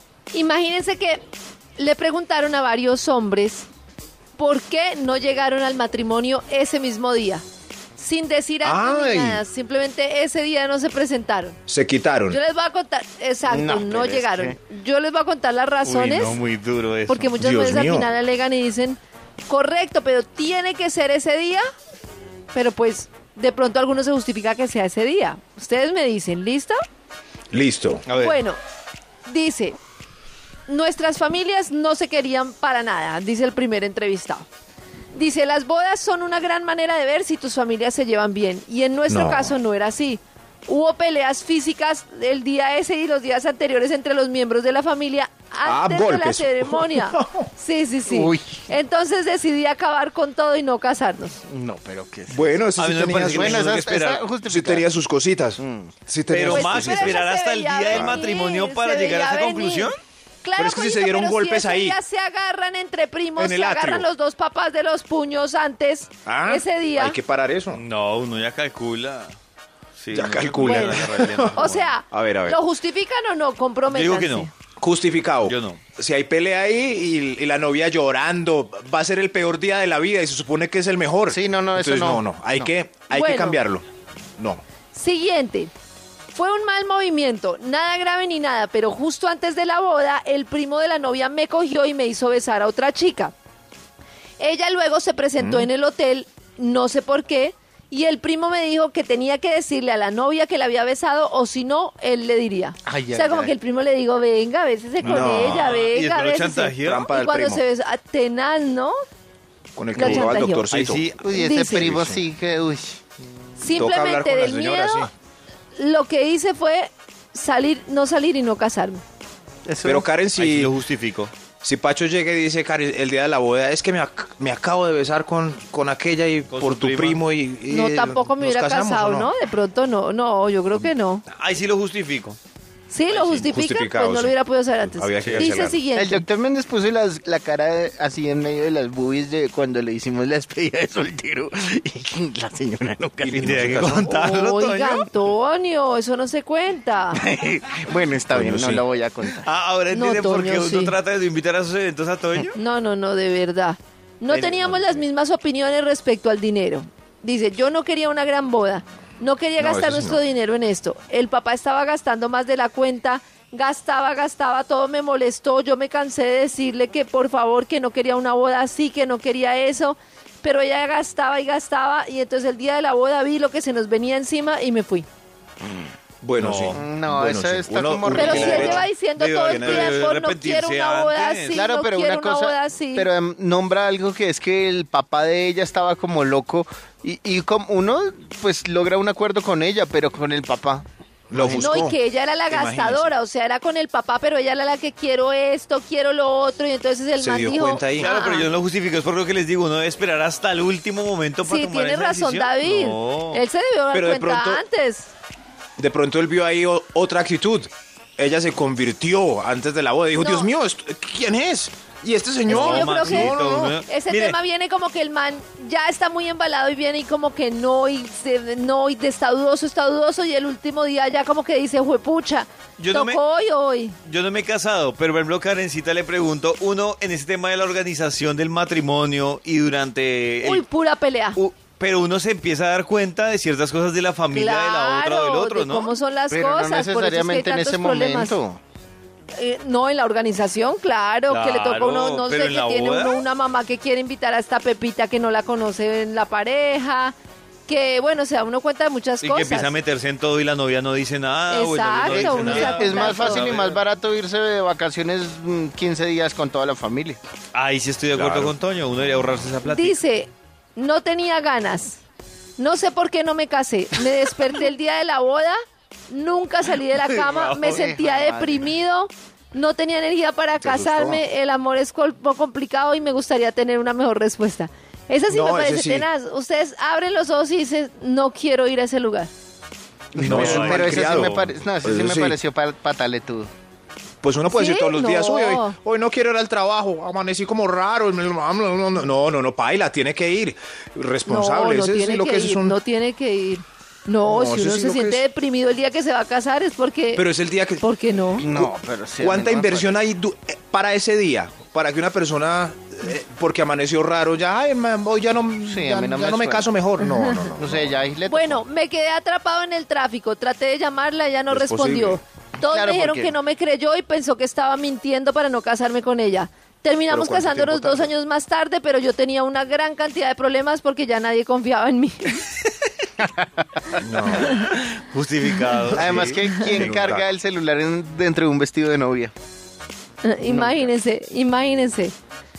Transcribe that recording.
Imagínense que le preguntaron a varios hombres por qué no llegaron al matrimonio ese mismo día. Sin decir antes ni Ay. nada, simplemente ese día no se presentaron. Se quitaron. Yo les voy a contar, exacto, No, no, pero es llegaron. Yo les voy a contar las razones, Uy, no, muy duro eso. porque muchas Dios veces mío. al final alegan y dicen, correcto, pero tiene que ser ese día, pero pues de pronto algunos se justifica que sea ese día. Ustedes me dicen, ¿listo? Listo. A ver, Bueno, dice, nuestras familias no se querían para nada, dice el primer entrevistado. Dice, las bodas son una gran manera de ver si tus familias se llevan bien. Y en nuestro No. caso no era así. Hubo peleas físicas el día ese y los días anteriores entre los miembros de la familia Ah, antes de la golpes. ceremonia. Sí, sí, sí. Uy. Entonces decidí acabar con todo y no casarnos. no, pero qué es. Bueno, eso A sí mí no me tenía, parece sus, que Bueno, Eso esa que está- esperar. está sí justificada. tenía sus cositas. Sí tenía Mm. Pero Max, sus pero cositas. esperar eso se hasta el veía día del venir, matrimonio se para llegar a esa veía venir. conclusión. Claro, Pero es que si Polito, se dieron pero golpes ese ahí. día se agarran entre primos, En el se agarran atrio. los dos papás de los puños antes. Ah, ese día. Hay que parar eso. No, uno ya calcula. Sí, Ya uno calcula. la realidad. O sea, A ver, a ver. ¿lo justifican o no? Yo Comprométanse. digo que no. Justificado. Yo no. Si hay pelea ahí y, y la novia llorando, va a ser el peor día de la vida y se supone que es el mejor. Sí, no, no, eso Entonces, no. No, no, hay, No. Que, hay Bueno. que cambiarlo. No. Siguiente. Fue un mal movimiento, nada grave ni nada, pero justo antes de la boda, el primo de la novia me cogió y me hizo besar a otra chica. Ella luego se presentó en el hotel, no sé por qué, y el primo me dijo que tenía que decirle a la novia que la había besado o si no, él le diría. Ay, o sea, ay, como ay. que el primo le dijo, venga, bésese con No. ella, Y venga, después lo bésese". chantajeó. Trampa y del cuando primo. se besa, ah, tenaz, ¿no? Con el que Lo jugaba el chantajeó. Ahí doctorcito. sí, Uy, ese Dice. primo sí que, uy. Toca hablar Simplemente con la del señora, miedo, lo que hice fue salir, no salir y no casarme. Eso Pero es- Karen, ahí sí si, lo justifico. si Pacho llega y dice, Karen, el día de la boda es que me, ac- me acabo de besar con, con aquella y Con por su tu prima. primo y, y No, tampoco me nos hubiera casamos, casado, ¿o ¿no? De pronto no, no, yo creo que no. Ahí sí lo justifico. Sí, lo justifica, pues justificado, no sí. lo hubiera podido hacer antes. Había que Dice cancelarlo. El siguiente. doctor Méndez puso las- la cara de- así en medio de las boobies de cuando le hicimos la despedida de soltero y la señora nunca se Tendría que casó. contarlo, Oiga, Toño. Antonio, eso no se cuenta. Bueno, está Bueno, bien, no sí. lo voy a contar. Ah, ahora No, entienden por qué Toño, uno sí. trata de invitar a sus eventos a Toño. No, no, no, de verdad. No Ay, no, teníamos no, las no. mismas opiniones respecto al dinero. Dice, yo no quería una gran boda. No quería No, gastar eso sí nuestro no. dinero en esto. El papá estaba gastando más de la cuenta, gastaba, gastaba, todo me molestó. Yo me cansé de decirle que por favor, que no quería una boda así, que no quería eso. Pero ella gastaba y gastaba y entonces el día de la boda vi lo que se nos venía encima y me fui. Bueno, No. sí. No, Bueno, eso sí. está Uno- como uno Pero que si la él derecha. lleva diciendo Digo, todo el bien, debe tiempo, no quiero arrepentirse una boda antes". así, Claro, no pero quiero una una cosa, boda así. pero em, nombra algo que es que el papá de ella estaba como loco y, y como uno pues logra un acuerdo con ella, pero con el papá. Lo No, y buscó. que ella era la Imagínense. gastadora, o sea, era con el papá, pero ella era la que quiero esto, quiero lo otro, y entonces el Se man dio dijo, cuenta ahí. Claro, "Ah, pero yo no lo justifico, es por lo que les digo, uno debe esperar hasta el último momento para sí, tomar tiene esa razón decisión. David, No. él se debió dar Pero de cuenta pronto- antes. De pronto él vio ahí o- otra actitud. Ella se convirtió antes de la boda. Dijo, No. Dios mío, esto- ¿quién es? ¿Y este es señor? que yo creo que Maxito, uno- ese Mire, tema viene como que el man ya está muy embalado y viene y como que no, y se- no, y está dudoso, está dudoso, y el último día ya como que dice, juepucha, Yo no tocó me- hoy o hoy. Yo no me he casado, pero por ejemplo, Karencita le pregunto, uno en ese tema de la organización del matrimonio y durante el- Uy, pura pelea. u- pero uno se empieza a dar cuenta de ciertas cosas de la familia de la otra o del Claro, otro, de ¿no? cómo son las Pero cosas. no por eso es que hay necesariamente en tantos ese problemas. momento. Eh, no, en la organización, claro, que le toca a uno, Claro, no sé, pero en que la tiene boda. uno una mamá que quiere invitar a esta Pepita que no la conoce en la pareja, que bueno, se da uno cuenta de muchas Y que cosas. empieza a meterse en todo y la novia no dice nada. o el novio Exacto, no uno dice se da nada. cuenta Es más Exacto. fácil y más barato irse de vacaciones mm, 15 días con toda la familia. Ahí sí estoy de acuerdo Claro. con Toño, uno debería ahorrarse esa plata. Dice, no tenía ganas, no sé por qué no me casé, me desperté el día de la boda, nunca salí de la cama, me Hijo de sentía madre. deprimido. No tenía energía para casarme, el amor es col- complicado y me gustaría tener una mejor respuesta. Esa sí No, me ese parece sí. tenaz. Ustedes abren los ojos y dicen, no quiero ir a ese lugar. No, pero es un pero ese sí malcriado. me, pare- no, ese Eso Pues sí me sí. pareció pa- pataletudo. Pues uno puede ¿Sí? decir todos los días, uy, No. hoy, hoy no quiero ir al trabajo, amanecí como raro. me- No, no, no, no, no, paila, tiene que ir. No, Responsable, no ese es tiene lo que, que es ir, un... no tiene que ir. No, No, si eso uno sí se no siente crees. deprimido el día que se va a casar es porque... Pero es el día que... ¿Por qué no? No, pero sí. a mí ¿Cuánta no me inversión hay du- eh, para ese día? Para que una persona, eh, porque amaneció raro, ya, ay, ma- hoy ya no, Sí, ya, a mí no ya no me me suena. caso mejor. No, no, parece. no. No sé, ya ahí le Bueno, me quedé atrapado en el tráfico. Traté de llamarla, ella no Es respondió. Todos Claro, me dijeron porque- que no me creyó y pensó que estaba mintiendo para no casarme con ella. Terminamos Pero ¿cuánto casándonos tiempo dos tarda? años más tarde, pero yo tenía una gran cantidad de problemas porque ya nadie confiaba en mí. Justificado. Además sí. que quién Pregunta. carga el celular en- dentro de un vestido de novia. Eh, imagínense, imagínense.